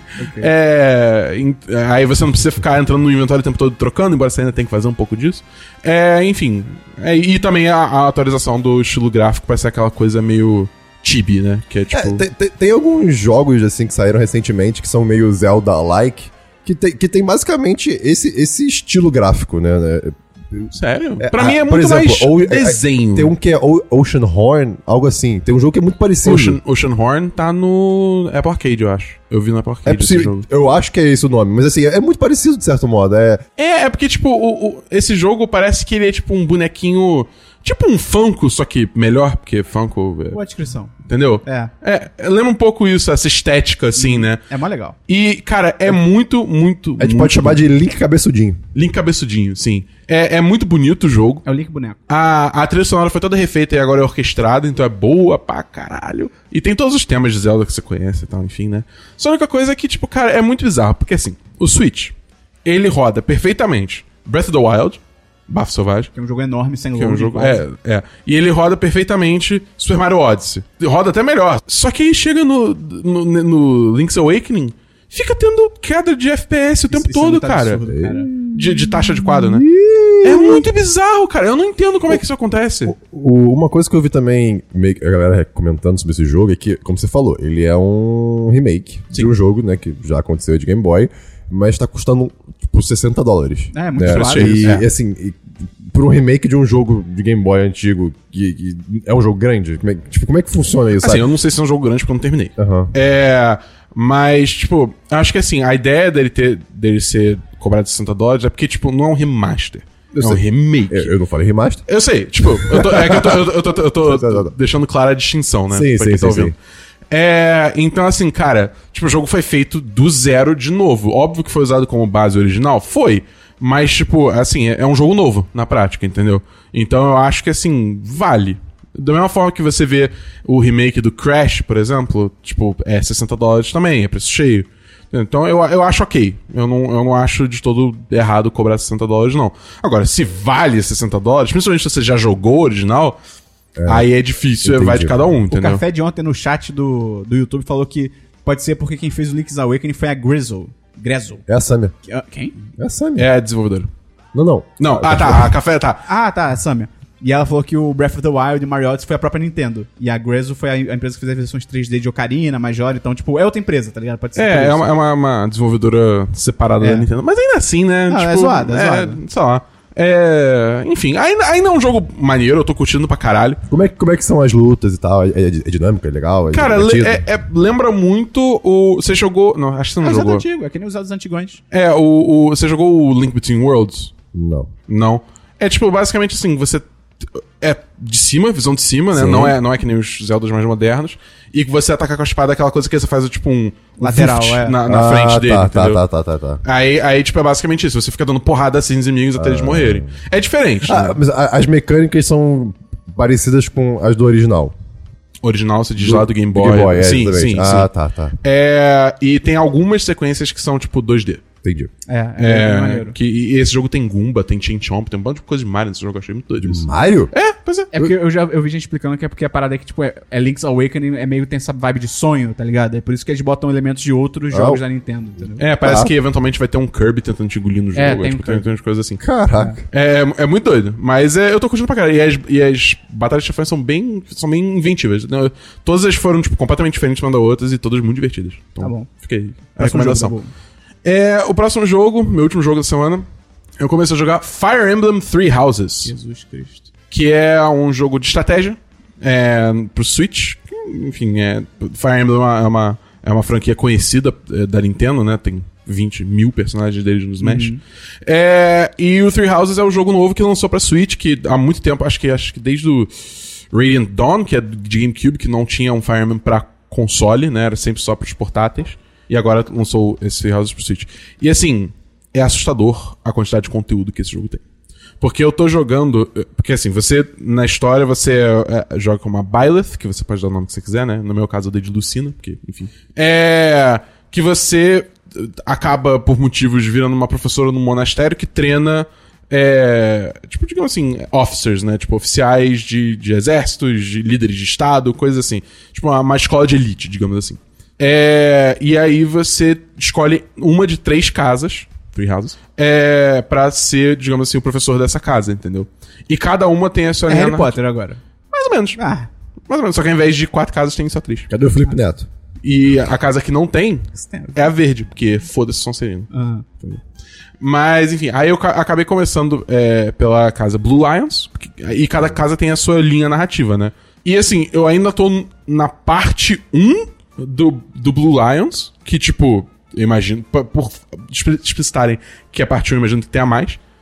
É, em- aí você não precisa ficar entrando no inventório o tempo todo trocando, embora você ainda tenha que fazer um pouco disso. É, enfim. É, e também a, a atualização do estilo gráfico parece aquela coisa meio chibi, né? Que é tipo. É, tem, tem- tem alguns jogos assim que saíram recentemente que são meio Zelda-like, que tem, que tem basicamente esse, esse estilo gráfico, né? né? Sério? É, pra ah, mim é por muito exemplo, mais ou- é- é- desenho. Tem um que é O- Ocean Horn, algo assim. Tem um jogo que é muito parecido. Ocean, Ocean Horn tá no Apple Arcade, eu acho. Eu vi no Apple Arcade É possível. Eu acho que é esse o nome, mas assim, é é muito parecido de certo modo. É, É, é porque, tipo, o- o- esse jogo parece que ele é tipo um bonequinho. Tipo um Funko, só que melhor, porque Funko. é- Boa descrição. entendeu? É. É, lembra um pouco isso, essa estética, assim, né? É mó legal. E, cara, é muito, muito. a gente pode chamar É de Link Cabeçudinho. Link cabeçudinho, sim. É, é muito bonito o jogo. É o Link Boneco. A, a trilha sonora foi toda refeita e agora é orquestrada, então é boa pra caralho. E tem todos os temas de Zelda que você conhece e tal, enfim, né? Só a única coisa é que, tipo, cara, é muito bizarro, porque assim, o Switch, ele roda perfeitamente Breath of the Wild, Bafo Selvagem, Que é um jogo enorme, sem que é um loading, jogo. quase. É, é. E ele roda perfeitamente Super Mario Odyssey. Roda até melhor. Só que aí chega no, no, no Link's Awakening, fica tendo queda de FPS o tempo Isso é todo, muito cara. absurdo, cara. De, de taxa de quadro, né? É um- muito bizarro, cara. Eu não entendo como é que isso acontece. O- uma coisa que eu vi também, meio que a galera comentando sobre esse jogo, é que, como você falou, ele é um remake de um jogo, né, que já aconteceu de Game Boy, mas tá custando, tipo, 60 dólares. É, muito né? suado E, isso, é. e, assim, e, pra um remake de um jogo de Game Boy antigo, que, que é um jogo grande, como é, tipo, como é que funciona isso, Assim, sabe? eu não sei se é um jogo grande porque eu não terminei. Aham. É. Mas, tipo, acho que assim, a ideia dele ter dele ser cobrado 60 dólares é porque, tipo, não é um remaster. é um sei. remake. Eu, eu não falei remaster. Eu sei, tipo, eu tô, é que eu tô, eu tô- eu tô- eu tô Tá, tá, tá. deixando clara a distinção, né? Sim, pra sim, quem sim, sim. É, então, assim, cara, tipo, o jogo foi feito do zero de novo. Óbvio que foi usado como base original, foi. Mas, tipo, assim, é, é um jogo novo na prática, entendeu? Então eu acho que, assim, vale. Da mesma forma que você vê o remake do Crash, por exemplo, tipo, é 60 dólares também, é preço cheio. Então eu, eu acho ok. Eu não, eu não acho de todo errado cobrar 60 dólares, não. Agora, se vale 60 dólares, principalmente se você já jogou o original, aí é difícil, entendi. vai de cada um, O entendeu? Café de ontem no chat do, do YouTube falou que pode ser porque quem fez o Link's Awakening foi a Grizzle. Grizzle. É a Samia. Que- ah, Quem? É a Samia. É desenvolvedor. Não, não. Não, ah tá, a café tá. Ah, tá, a Samia. E ela falou que o Breath of the Wild e Mario Odyssey foi a própria Nintendo. E a Grizzle foi a a empresa que fez as versões 3D de Ocarina, Majora. Então, tipo, é outra empresa, tá ligado? Pode ser. por É, é isso. uma, é uma- uma desenvolvedora separada É. da Nintendo. Mas ainda assim, né? Não, é zoado, é zoado. Sei lá. É, enfim, ainda, ainda é um jogo maneiro, eu tô curtindo pra caralho. Como é, que- como é que são as lutas e tal? É, é- é dinâmico, é legal? É Cara, le- divertido? é- é- lembra muito o. Você jogou. Não, acho que você não É usado jogou. antigo, é que nem usado dos antigões. É, o, o- Você jogou o Link Between Worlds? Não. Não. É tipo, basicamente assim, você. É de cima, visão de cima, né? Sim. Não é, não é que nem os Zeldas mais modernos. E que você ataca com a espada, é aquela coisa que você faz tipo um. um Lateral, vuft é. Na, na Ah, frente dele. tá, entendeu? tá, tá, tá, tá, tá. Aí, aí, tipo, é basicamente isso. Você fica dando porrada assim nos inimigos até eles morrerem. É diferente. né? Ah, mas a- as mecânicas são parecidas com as do original. Original, você diz lá do Game Do Boy. é, sim, exatamente. sim, Ah, sim. tá, tá. É, e tem algumas sequências que são, tipo, 2D. Entendi. É, É, que, e esse jogo tem Goomba, tem Chin Chomp, tem um monte de coisa de Mario nesse jogo, eu achei muito doido isso. Mario? É, pois é. É porque eu já eu vi gente explicando que é porque a parada é que, tipo, é, é Link's Awakening é meio tem essa vibe de sonho, tá ligado? É por isso que eles botam elementos de outros Ah, jogos o- da Nintendo, entendeu? É, parece Tá. que eventualmente vai ter um Kirby tentando te engolir no jogo. É, É, tem tipo, um tem, Kirby. tem umas coisas assim. Caraca. É, é muito doido. Mas é, eu tô curtindo pra caralho. E as, e as batalhas de chefões são bem, são bem inventivas. Não, Todas as foram, tipo, completamente diferentes uma da outras e todas muito divertidas. Então, Tá bom. Fiquei. A Próximo recomendação. jogo, tá é, o próximo jogo, meu último jogo da semana, eu comecei a jogar Fire Emblem Three Houses Jesus Cristo. que é um jogo de estratégia é, pro Switch. Enfim, é, Fire Emblem é uma, é uma, é uma franquia conhecida é, da Nintendo, né? Tem 20 mil personagens deles no Smash. É, e o Three Houses é um jogo novo que lançou pra Switch, que há muito tempo, acho que, acho que desde o Radiant Dawn, que é de GameCube, que não tinha um Fire Emblem pra console, né? Era sempre só pros portáteis. E agora lançou esse Three Houses pro Switch. E assim, é assustador a quantidade de conteúdo que esse jogo tem. Porque eu tô jogando. eh, Porque assim, você, na história, você eh, joga com uma Byleth, que você pode dar o nome que você quiser, né? No meu caso, eu dei de Lucina, porque, enfim. É. Que você eh, acaba, por motivos, virando uma professora num monastério que treina. É, tipo, digamos assim, officers, né? Tipo, oficiais de, de exércitos, de líderes de estado, coisas assim. Tipo, uma, uma escola de elite, digamos assim. É, e aí você escolhe uma de três casas, three houses, é, pra ser, digamos assim, o professor dessa casa, entendeu? E cada uma tem a sua É linha Harry narrativa. Potter agora. Mais ou menos. Ah, Mais ou menos. Só que ao invés de quatro casas, tem só três. Cadê o Felipe Neto? E a casa que não tem isso tem. é a verde, porque foda-se um Sonserino. Ah. Mas, enfim, aí eu ca- acabei começando é, pela casa Blue Lions, porque- e cada casa tem a sua linha narrativa, né? E assim, eu ainda tô n- na parte 1 do, do Blue Lions, que tipo, eu imagino, pa- por expli- explicitarem que é a parte 1 eu imagino que tenha mais,